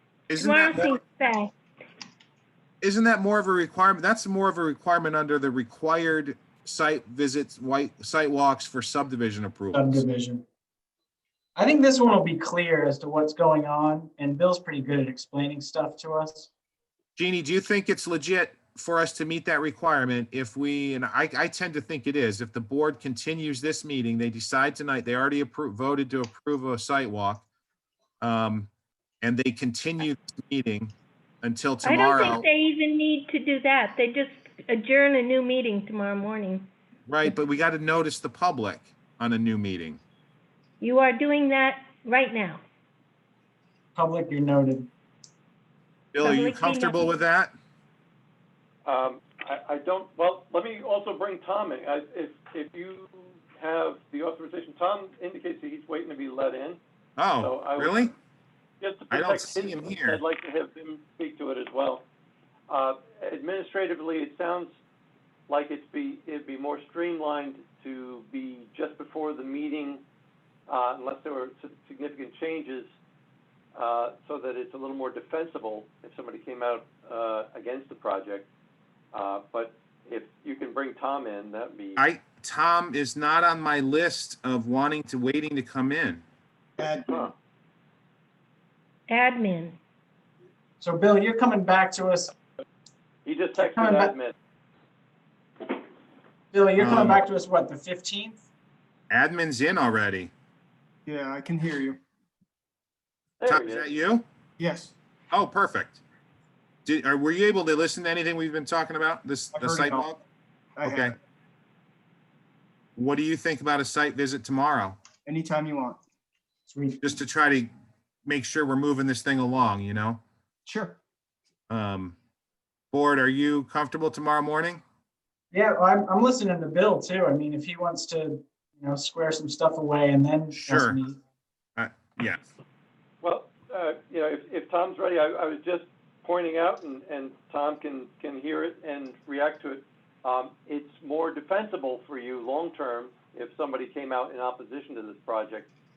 isn't Tomorrow that more? seems fast. isn't that more of a requirement? That's more of a requirement under the required site visits, white site walks for subdivision approvals. subdivision. I think this one will be clear as to what's going on, and Bill's pretty good at explaining stuff to us. Jeannie, do you think it's legit for us to meet that requirement if we, and I, I tend to think it is, if the board continues this meeting, they decide tonight, they already approved, voted to approve a site walk. Um, and they continue the meeting until I don't tomorrow, think they even need to do that, they just adjourn a new meeting tomorrow morning. right? But we got to notice the public on a new meeting. You are doing that right now. Public, you're noted. Bill, are you Public meeting. comfortable with that? Um, I, I don't, well, let me also bring Tom in. I, if, if you have the authorization, Tom indicates that he's waiting to be let in. So Oh, I would- really? Just to I don't protect see his- him here. I'd like to have him speak to it as well. Uh, administratively, it sounds like it'd be, it'd be more streamlined to be just before the meeting, uh, unless there were si- significant changes, uh, so that it's a little more defensible if somebody came out, uh, against the project. Uh, but if you can bring Tom in, that'd be. I, Tom is not on my list of wanting to, waiting to come in. Huh. Admin, So Bill, you're coming back to us. He just texted Coming back- admin. Bill, you're Um, coming back to us, what, the fifteenth? Admin's in already. Yeah, I can hear you. There Tom, he is is. that you? Yes. Oh, perfect. Did, are, were you able to listen to anything we've been talking about, this, I the heard it site all. walk? I have Okay. it. What do you think about a site visit tomorrow? Anytime you want. Sweet. Just to try to make sure we're moving this thing along, you know? Sure. Um, board, are you comfortable tomorrow morning? Yeah, well, I'm, I'm listening to Bill too. I mean, if he wants to, you know, square some stuff away and then. ask Sure. me- Yeah. Well, uh, you know, if, if Tom's ready, I, I was just pointing out, and, and Tom can, can hear it and react to it. Um, it's more defensible for you long-term if somebody came out in opposition to this project,